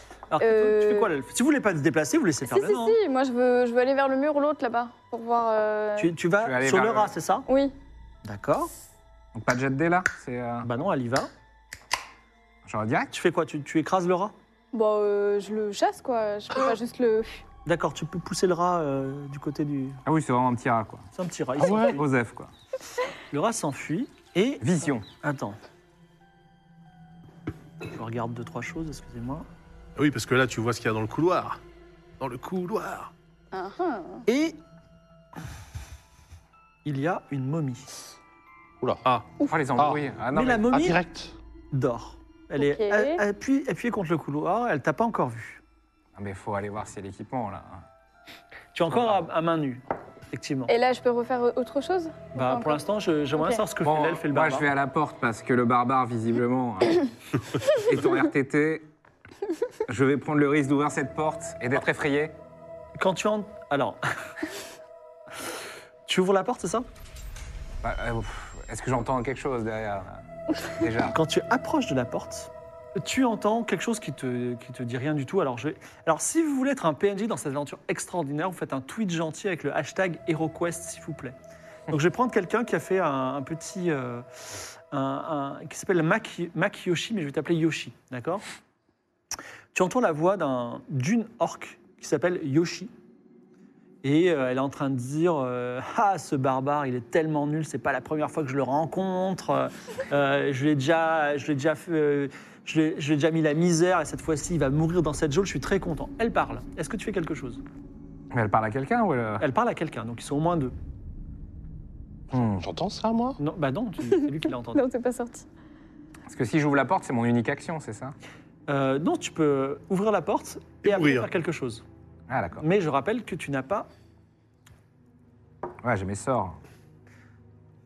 Alors, Euh, tu fais quoi, l'elfe Si vous voulez pas se déplacer, vous laissez Si, faire si, le nain. hein. si, moi je veux, je veux aller vers le mur ou l'autre là-bas pour voir. euh, Tu, tu Je vais vas aller sur vers le le- rat, c'est ça Oui, D'accord. Donc, pas de jet de dés, là C'est. euh, Bah non, elle y va. genre direct Tu fais quoi tu, tu écrases le rat bon, euh, je le chasse quoi, je peux pas juste le. D'accord, tu peux pousser le rat euh, du côté du. Ah oui, c'est vraiment un petit rat, quoi. C'est un petit rat. il Ah Ouais. s'enfuit. Joseph, quoi. Le rat s'enfuit et Vision. Attends. Je regarde deux, trois choses, excusez-moi. Ah Oui, parce que là, tu vois ce qu'il y a dans le couloir. Dans le couloir. Ah, ah. Et. Il y a une momie. Ah, Oh, les embrouilles. Ah, non, mais, la mais... Ah, momie direct. dort. Elle Ok. est a- appui- appuyée contre le couloir, elle t'a pas encore vu. Ah, mais faut aller voir si l'équipement, là. Tu es encore à, à main nue, effectivement. Et là, je peux refaire autre chose Bah, pour l'instant, je- j'aimerais Ok. savoir ce que Bon, fait l'elfe et le moi, barbare. je vais à la porte parce que le barbare, visiblement, euh, est en RTT. Je vais prendre le risque d'ouvrir cette porte et d'être effrayé. Quand tu entres. Alors. tu ouvres la porte, c'est ça Bah, euh, pff, Est-ce que j'entends quelque chose derrière là Déjà. Quand tu approches de la porte, tu entends quelque chose qui te, qui te dit rien du tout. Alors, je... Alors, si vous voulez être un PNJ dans cette aventure extraordinaire, vous faites un tweet gentil avec le hashtag HeroQuest, s'il vous plaît. Donc, je vais prendre quelqu'un qui a fait un, un petit. euh, un- un- qui s'appelle Mac, Mac Yoshi, mais je vais t'appeler Yoshi, d'accord Tu entends la voix d'un- d'une orque qui s'appelle Yoshi. Et euh, elle est en train de dire euh, Ah, ce barbare, il est tellement nul, c'est pas la première fois que je le rencontre. Euh, euh, je l'ai déjà, je l'ai déjà fait, euh, je l'ai- je l'ai déjà mis la misère et cette fois-ci il va mourir dans cette geôle. Je suis très content. Elle parle. Est-ce que tu fais quelque chose Mais elle parle à quelqu'un ou elle. euh, Elle parle à quelqu'un, donc ils sont au moins deux. Hmm. J'entends ça, moi Non, bah non, tu- c'est lui qui l'a entendu. Non, t'es pas sorti. Parce que si j'ouvre la porte, c'est mon unique action, c'est ça Euh, non, tu peux ouvrir la porte et, Et après mourir. faire quelque chose. Ah, d'accord. Mais je rappelle que tu n'as pas. Ouais, j'ai mes sorts.